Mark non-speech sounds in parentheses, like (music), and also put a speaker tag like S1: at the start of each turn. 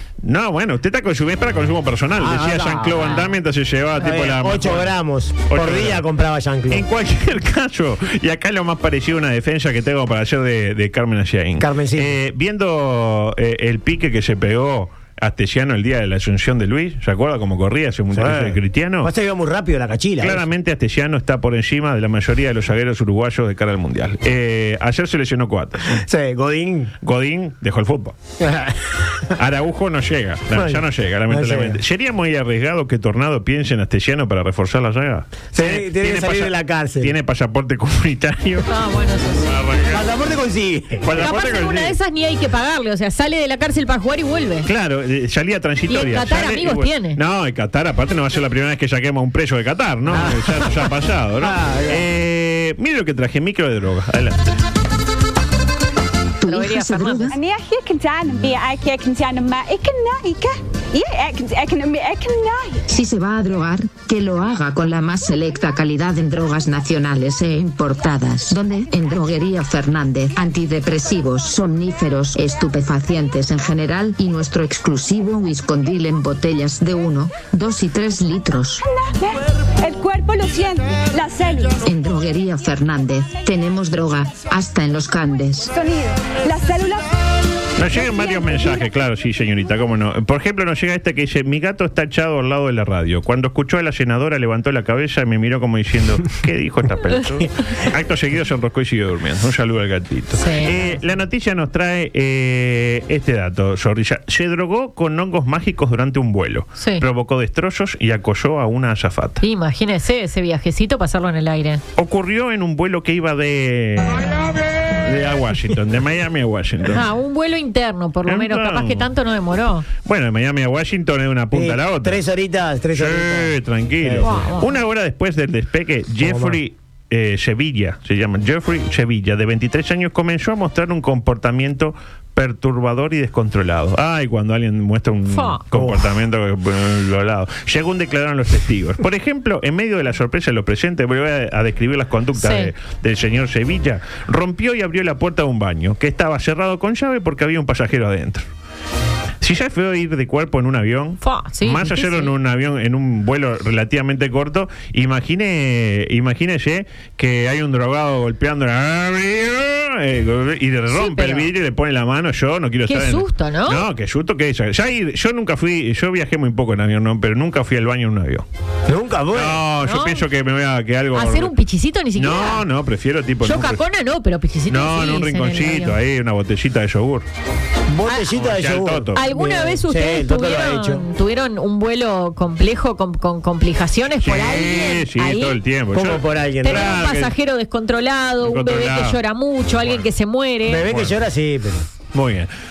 S1: No, bueno, usted está consumiendo es para consumo personal.
S2: Ah,
S1: Decía
S2: no,
S1: Jean-Claude Van Damme mientras se llevaba tipo la.
S2: 8 gramos por
S1: Ocho
S2: día
S1: gramos.
S2: compraba Jean-Claude.
S1: En cualquier (laughs) caso, y acá lo más parecido a una defensa que tengo para hacer de, de Carmen Asiaín.
S2: Carmen, sí.
S1: Eh, viendo eh, el pique que se pegó Astesiano el día de la Asunción de Luis, ¿se acuerda cómo corría ese muchacho de cristiano?
S2: Pasa que iba muy rápido la cachila. ¿eh?
S1: Claramente Astesiano está por encima de la mayoría de los zagueros uruguayos de cara al Mundial. Eh, ayer se lesionó cuatro.
S2: Sí, Godín.
S1: Godín dejó el fútbol. Araujo no llega, No,
S2: Bueno,
S1: ya no llega,
S2: no
S1: lamentablemente.
S2: llega.
S1: ¿Sería muy arriesgado que Tornado piense en Astesiano para reforzar la saga?
S2: Sí, tiene que salir de la cárcel.
S1: Tiene pasaporte comunitario.
S3: Ah, bueno, eso sí.
S1: Para
S2: (laughs)
S1: arrancar.
S2: Pasaporte consigue.
S3: Capaz
S1: Pasaporte
S3: en una
S1: consigue.
S3: de esas ni hay que pagarle, o sea, sale de la cárcel para jugar y vuelve.
S1: Claro, eh, salía transitoria.
S3: Y en Qatar
S1: Sale
S3: amigos
S1: bueno.
S3: tiene.
S1: No, en Qatar aparte no va a ser la primera vez que saquemos a un preso de Qatar, ¿no? Ya, ya ha pasado, ¿no?
S2: Ah, bien.
S1: Eh, mire lo que traje, micro de droga. Adelante.
S3: Lo vería Fernández.
S4: Si se va a drogar, que lo haga con la más selecta calidad en drogas nacionales e importadas. Donde, en Droguería Fernández, antidepresivos, somníferos, estupefacientes en general y nuestro exclusivo Wiscondil en botellas de 1, 2 y 3 litros.
S5: El cuerpo lo siente, las células,
S4: En Droguería Fernández, tenemos droga, hasta en los candes.
S5: sonido, las células.
S1: Nos llegan varios mensajes, claro, sí, señorita, cómo no. Por ejemplo, nos llega este que dice, mi gato está echado al lado de la radio. Cuando escuchó a la senadora, levantó la cabeza y me miró como diciendo, ¿qué dijo esta
S3: (laughs)
S1: pelotuda? Acto seguido se enroscó y siguió durmiendo. Un saludo al gatito.
S3: Sí.
S1: Eh, la noticia nos trae eh, este dato, Zorrilla. Se drogó con hongos mágicos durante un vuelo.
S3: Sí.
S1: Provocó destrozos y acosó a una azafata.
S3: Imagínese ese viajecito pasarlo en el aire.
S1: Ocurrió en un vuelo que iba de... De a Washington, de Miami a Washington.
S3: Ah, un vuelo interno, por lo menos.
S1: Entramos.
S3: Capaz que tanto no demoró.
S1: Bueno, de Miami a Washington es una punta
S2: Sí,
S1: a la otra.
S2: Eh, Tres horitas, tres
S1: Sí,
S2: horitas.
S1: tranquilo.
S3: Wow.
S1: Una hora después del despegue, Jeffrey eh, Sevilla, se llama Jeffrey Sevilla, de 23 años, comenzó a mostrar un comportamiento perturbador y descontrolado. Ay, cuando alguien muestra un
S3: Fa.
S1: comportamiento que- eh, lo lado. Según declararon los testigos. Por ejemplo, en medio de la sorpresa de los presentes, voy a, a describir las conductas
S3: Sí.
S1: de- del señor Sevilla, rompió y abrió la puerta de un baño que estaba cerrado con llave porque había un pasajero adentro. Si ya es feo ir de cuerpo en un avión,
S3: Fa, sí,
S1: más
S3: difícil.
S1: ayer en un avión, en un vuelo relativamente corto, imagine, imagínese que hay un drogado golpeando la- eh, y le rompe el
S3: pero-
S1: vidrio y le pone la mano. Yo no quiero
S3: Qué
S1: estar en-
S3: susto, ¿no?
S1: No, qué susto que eso. Ya ir- yo nunca fui, yo viajé muy poco en avión, no, pero nunca fui al baño en un avión.
S2: Nunca voy.
S1: No, yo
S3: ¿No?
S1: pienso que me voy a que algo.
S3: Hacer un pichicito ni siquiera.
S1: No, pues no, prefiero tipo. en
S3: Yo
S1: un re-
S3: cacona no, pero pichicito
S1: No, en
S3: sí,
S1: un
S3: hice el
S1: rinconcito,
S3: avión.
S1: ahí, una botellita de yogur.
S2: Botellita de
S1: Ah. Ya el
S2: yogur.
S1: Toto.
S3: ¿Alguna
S2: Bien.
S3: vez
S2: Sí,
S3: ustedes
S2: el Toto lo ha
S3: tuvieron,
S2: hecho.
S3: tuvieron un vuelo complejo con, con complicaciones por
S1: Sí,
S3: alguien?
S1: sí,
S3: ahí?
S1: todo el tiempo.
S2: ¿Cómo por alguien?
S3: Tener
S1: Claro
S3: un
S1: que-
S3: pasajero descontrolado, un bebé que
S1: Descontrolado.
S3: llora mucho, alguien que se muere.
S2: Bebé
S1: Bueno.
S2: que llora, sí, pero.
S1: Muy bien.